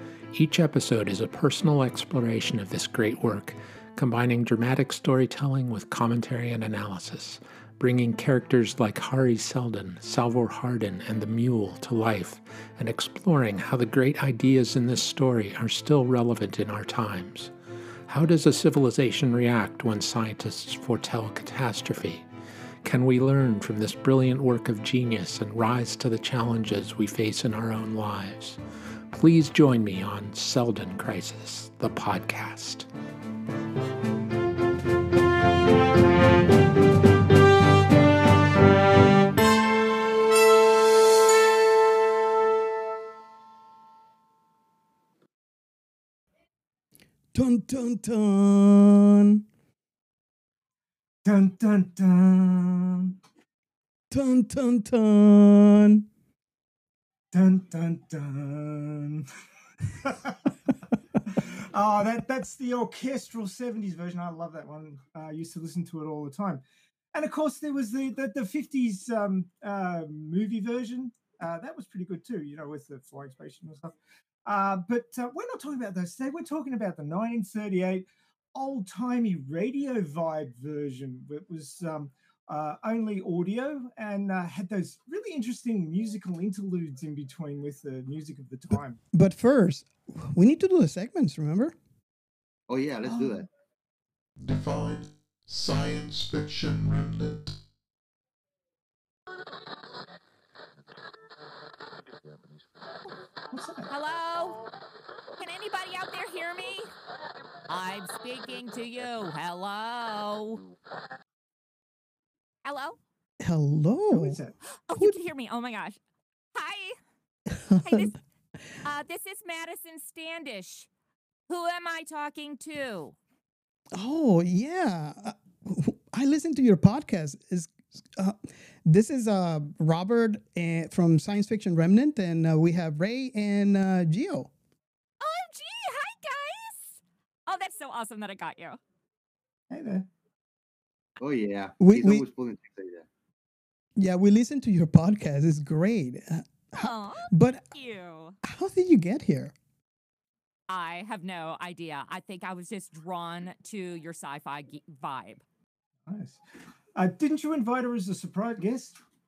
Each episode is a personal exploration of this great work, combining dramatic storytelling with commentary and analysis, bringing characters like Hari Seldon, Salvor Hardin, and the Mule to life, and exploring how the great ideas in this story are still relevant in our times. How does a civilization react when scientists foretell catastrophe? Can we learn from this brilliant work of genius and rise to the challenges we face in our own lives? Please join me on Seldon Crisis, the podcast. Dun dun dun. Dun dun dun. Dun dun dun. Dun dun dun. oh, that that's the orchestral 70s version. I love that one. Uh, I used to listen to it all the time. And of course, there was the the, the 50s um, uh, movie version. Uh, that was pretty good too, you know, with the flying spaceship and stuff. Uh, but uh, we're not talking about those today. We're talking about the 1938 old timey radio vibe version. It was um, uh, only audio and uh, had those really interesting musical interludes in between with the music of the time. But first, we need to do the segments, remember? Oh yeah, let's do that. Define science fiction remnant. Hello? Hear me? I'm speaking to you. Hello? Hello? Hello. Who is that? Oh, Who you can hear me. Oh my gosh. Hi. Hey, this, uh, this is Madison Standish. Who am I talking to? oh, yeah. Uh, I listened to your podcast. Is uh, this is uh, Robert uh, from Science Fiction Remnant, and uh, we have Ray and uh, Geo. OMG. Hi, guys. Oh, that's so awesome that I got you. Hey there. Oh yeah. We- He's we- always pulling things like that. Yeah, we listened to your podcast. It's great. Uh, Oh, but thank you. how did you get here? I have no idea. I think I was just drawn to your sci-fi ge- vibe. Nice. Uh, didn't you invite her as a surprise guest?